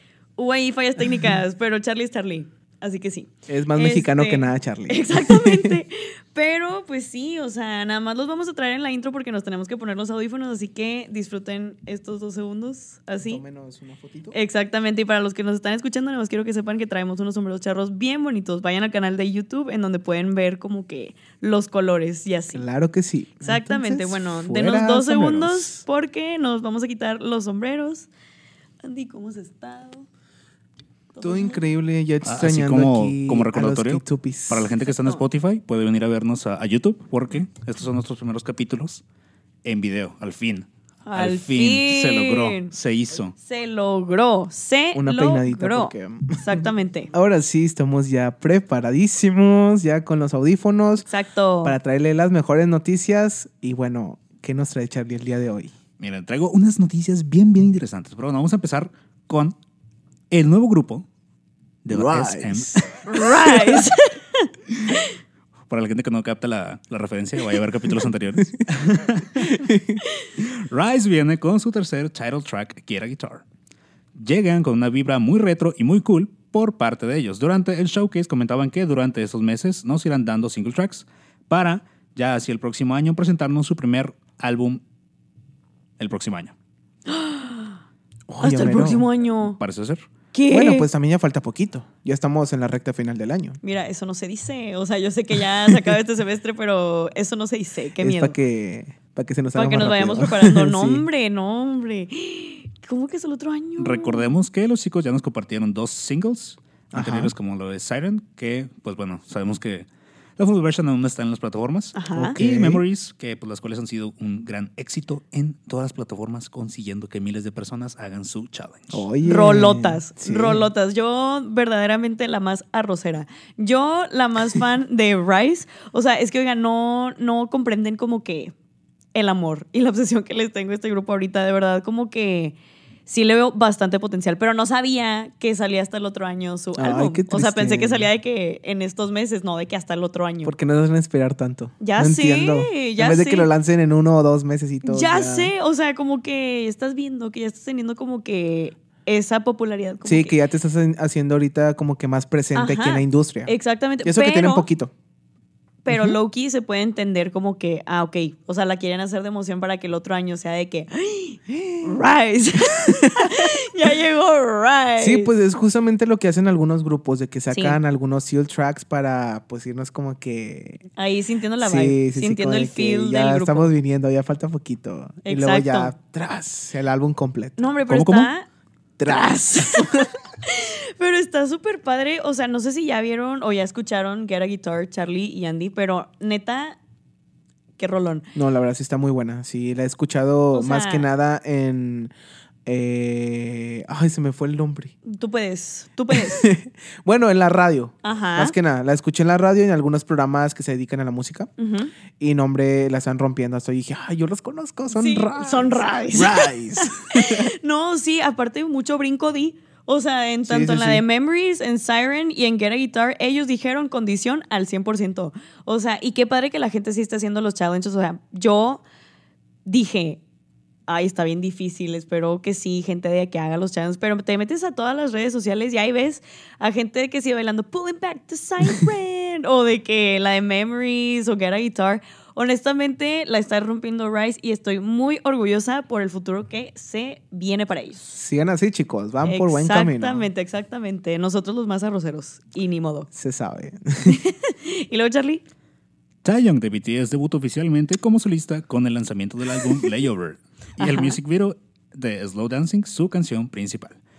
hubo ahí fallas técnicas, pero Charlie es Charlie. Así que sí. Es más mexicano Este, que nada, Charlie. Exactamente. Pero pues sí, o sea, nada más los vamos a traer en la intro porque nos tenemos que poner los audífonos, así que disfruten estos dos segundos. Así. Tómenos una fotito. Exactamente, y para los que nos están escuchando, nada más quiero que sepan que traemos unos sombreros charros bien bonitos. Vayan al canal de YouTube en donde pueden ver como que los colores y así. Claro que sí. Exactamente, Entonces, bueno, fuera denos dos sombreros. segundos porque nos vamos a quitar los sombreros. Andy, ¿cómo has estado? Todo increíble, ya Ah, Así extrañañando como, aquí como a los recordatorio, K2Ps. para la gente que está en Exacto. Spotify, puede venir a vernos a, a YouTube porque estos son nuestros primeros capítulos en video, al fin. Al se fin. logró, se hizo. Se logró, se Una Eh, logró. peinadita porque... Exactamente. Ahora sí, estamos ya preparadísimos, ya con los audífonos, Exacto. para traerle las mejores noticias. Y bueno, ¿qué nos trae Charlie el día de hoy? Miren, traigo unas noticias bien, bien interesantes. Pero bueno, vamos a empezar con el nuevo grupo de la Rise. SM. Rise. Para la gente que no capta la, la referencia, vaya a ver capítulos anteriores. Rise viene con su tercer title track, Quiera Guitar. Llegan con una vibra muy retro y muy cool por parte de ellos. Durante el showcase comentaban que durante estos meses nos irán dando single tracks para ya hacia el próximo año presentarnos su primer álbum el próximo año. Oye, Hasta el mero. próximo año. Parece ser. ¿Qué? Bueno, pues también ya falta poquito. Ya estamos en la recta final del año. Mira, eso no se dice. O sea, yo sé que ya se acaba este semestre, pero eso no se dice. Qué es miedo. para que, para que se nos Para haga que más nos vayamos rápido. preparando. Sí. No, hombre, no, hombre. ¿Cómo que es el otro año? Recordemos que los chicos ya nos compartieron dos singles Ajá. anteriores como lo de Siren, que pues bueno, sabemos que la full version aún no está en las plataformas. Ajá. Ok. Y Memories, que pues las cuales han sido un gran éxito en todas las plataformas, consiguiendo que miles de personas hagan su challenge. Oye, Rolotas, sí. rolotas. Yo verdaderamente la más arrocera. Yo la más fan de Rice. O sea, es que, oigan, no, no comprenden como que el amor y la obsesión que les tengo a este grupo ahorita. De verdad, como que sí le veo bastante potencial, pero no sabía que salía hasta el otro año su Ay, álbum. qué O sea, triste. pensé que salía de que en estos meses, no, de que hasta el otro año. ¿Por qué nos van a esperar tanto? Ya no sé, entiendo. ya en vez sé. de que lo lancen en uno o dos meses y todo. ya, sé, o sea, como que estás viendo que ya estás teniendo como que esa popularidad. como Sí, que ya te estás en- haciendo ahorita como que más presente aquí Ajá, en la industria. Exactamente. Y eso que tienen pero- poquito. Pero Ujú. Loki se puede entender como que, ah, ok, o sea, la quieren hacer de emoción para que el otro año sea de que, ¡ay! Rise. ya llegó Rise. Sí, pues es justamente lo que hacen algunos grupos, de que sacan Sí. algunos seal tracks para pues irnos como que... Ahí sintiendo la Sí, vibe, sí, sí, sintiendo como el de que feel ya del grupo. estamos viniendo, ya falta poquito. Y luego Exacto. ya, tras, el álbum completo. No, hombre, pero ¿Cómo, cómo? está... Tras. Pero está súper padre. O sea, no sé si ya vieron o ya escucharon Get a Guitar, Charlie y Andy, pero neta, qué rolón. No, la verdad sí está muy buena. Sí, la he escuchado O más sea- que nada en... eh, Ay, se me fue el nombre. Tú puedes, tú puedes. Bueno, en la radio. Ajá. Más que nada, la escuché en la radio y en algunos programas que se dedican a la música. Ujú. Y nombre, la están rompiendo. Hasta dije, ay, yo los conozco, son Sí, Rise. son Rise. Rise. No, sí, aparte mucho brinco di. O sea, en Sí, tanto sí, en la sí. de Memories, en Siren y en Get a Guitar, ellos dijeron condición al 100%. O sea, y qué padre que la gente sí está haciendo los challenges. O sea, yo dije, ay, está bien difícil, espero que sí, gente de que haga los challenges. Pero te metes a todas las redes sociales y ahí ves a gente que sigue bailando Pulling Back the Siren o de que la de Memories o Get a Guitar. Honestamente, la está rompiendo Rice y estoy muy orgullosa por el futuro que se viene para ellos. Sigan así, chicos. Van por buen camino. Exactamente, exactamente. Nosotros los más arroceros. Y ni modo. Se sabe. Y luego, Charlie. Taeyong de BTS debutó oficialmente como solista con el lanzamiento del álbum Layover y el Ajá. music video de Slow Dancing, su canción principal.